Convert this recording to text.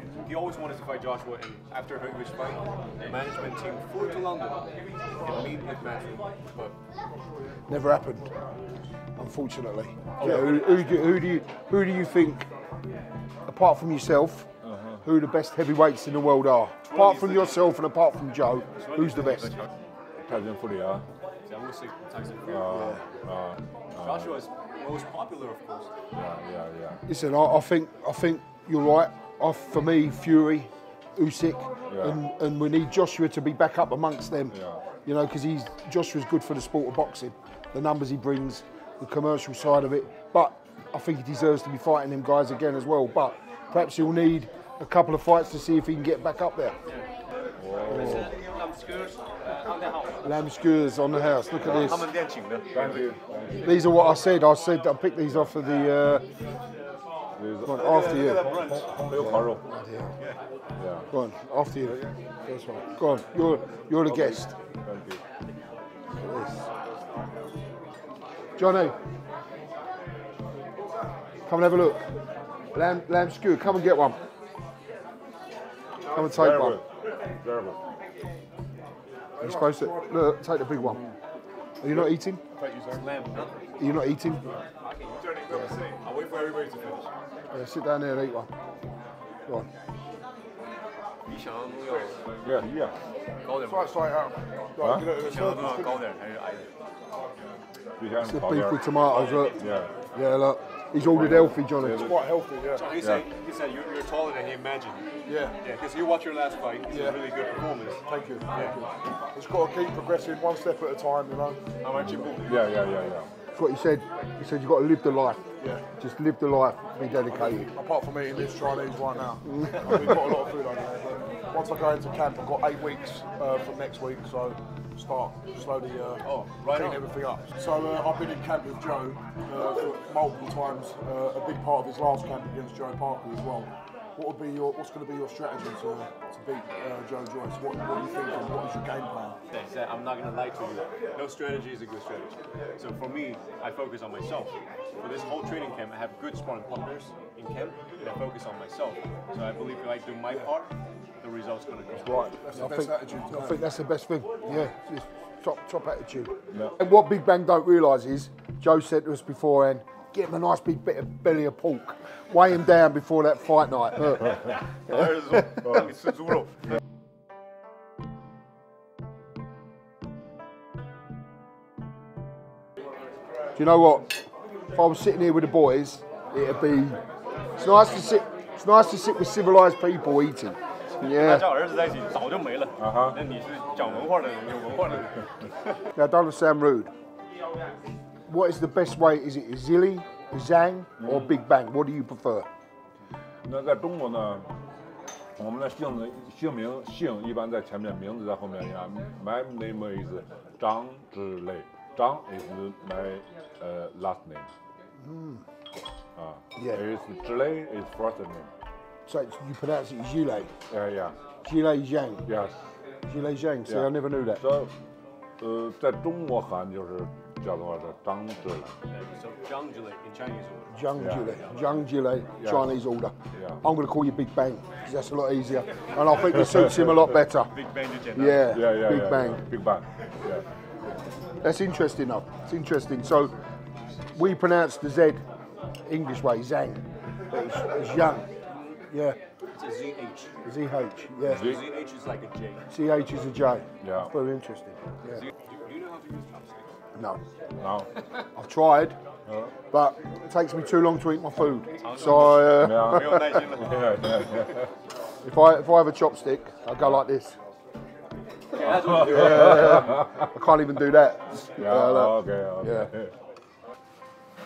He always wanted to fight Joshua, and after a Heritage fight, the management team flew to London and meet with Matchroom. But Never happened, unfortunately. Oh, yeah, who, who, do, who, do, you who do you think, apart from yourself, uh-huh. who the best heavyweights in the world are? Apart from yourself and apart from Joe, who's the best? Tyson Fury. Uh, uh, uh, Joshua is most popular, of course. Yeah, yeah, yeah. Listen, I, I think I think you're right. I, for me, Fury, Usyk, yeah. and, and we need Joshua to be back up amongst them. Yeah. You know, because he's Joshua's good for the sport of boxing. The numbers he brings, the commercial side of it. But I think he deserves to be fighting them guys again as well. But perhaps he'll need a couple of fights to see if he can get back up there. Wow. Lamb skewers on the house. Look at this. These are what I said. I said I picked these off of the. Uh, on, after you. Yeah. Go on, after you. Go on, you're, you're the guest. Thank you. Johnny, Come and have a look. Lamb, lamb skewer, come and get one. Come and take Terrible. one. Terrible. You're supposed to, look, take the big one. Are you not eating? Are you not eating? I'll wait for everybody to finish. Sit down there and eat one. Go on. Yeah, yeah. 高点，算算一下，对，高点还是矮点？it's a beef with tomatoes, look. Yeah. Yeah, look. He's ordered healthy, Johnny. It's quite healthy, yeah. So he said, he said you're, you're taller than he imagined. Yeah. Yeah, because you watch your last fight. It's yeah. a really good performance. Thank you. Thank yeah. you. He's got to keep progressing one step at a time, you know. How much you Yeah, yeah, yeah, yeah. That's what he said. He said you've got to live the life. Yeah. Just live the life, be dedicated. apart from eating this Chinese right now. we've got a lot of food on there. Once I go into camp, I've got eight weeks uh, from next week, so start slowly uh, Oh, right clean everything up. So uh, I've been in camp with Joe uh, for multiple times. Uh, a big part of his last camp against Joe Parker as well. What would be your What's going to be your strategy to, to beat uh, Joe Joyce? What, what are you thinking? What is your game plan? I'm not gonna lie to you. No strategy is a good strategy. So for me, I focus on myself. For this whole training camp, I have good sparring partners in camp, and I focus on myself. So I believe if I do my part, result's going to. Right. That's the I best think, attitude. I think that's the best thing. Yeah. Top top attitude. Yeah. And what Big Bang don't realise is Joe said to us beforehand, get him a nice big bit of belly of pork. Weigh him down before that fight night. Do you know what? If I was sitting here with the boys, it'd be. It's nice to sit. It's nice to sit with civilized people eating. 你跟他家儿子在一起早就没了。啊哈，那你是讲文化的人，有文化的人。Now, don't sound rude. What is the best way? Is it Zilly, Zhang, or mm. Big Bang? What do you prefer? 那在中国呢，我们的姓字、姓名、姓一般在前面，名字在后面呀。My name is 张志磊，张 is my 呃 last name。嗯。啊。Yes. Is 之类 is first name. So you pronounce it Zhilei. Yeah, yeah. Zhilei Zhang. Yes. Zhilei Zhang. See, yeah. I never knew that. So, uh, 在中国喊就是叫做张志磊。So Zhang Zhilei in Chinese order. Zhang Zhilei. Zhang Zhilei. Chinese order. Yeah. I'm going to call you Big Bang because that's a lot easier, and I think it suits him a lot better. Big Bang. Yeah. Yeah, yeah. Big yeah, Bang. Yeah. Big Bang. Yeah. That's interesting, though. It's interesting. So, we pronounce the Z English way, Zhang. It's, it's young. Yeah. It's a ZH. ZH, yeah. ZH is like a J. ZH is a J. Yeah. That's very interesting. Yeah. Do you know how to use chopsticks? No. No. I've tried, yeah. but it takes me too long to eat my food. So. Uh, yeah. If I if I have a chopstick, I go like this. Yeah, I can't even do that. Yeah. Uh, oh, okay. okay. Yeah.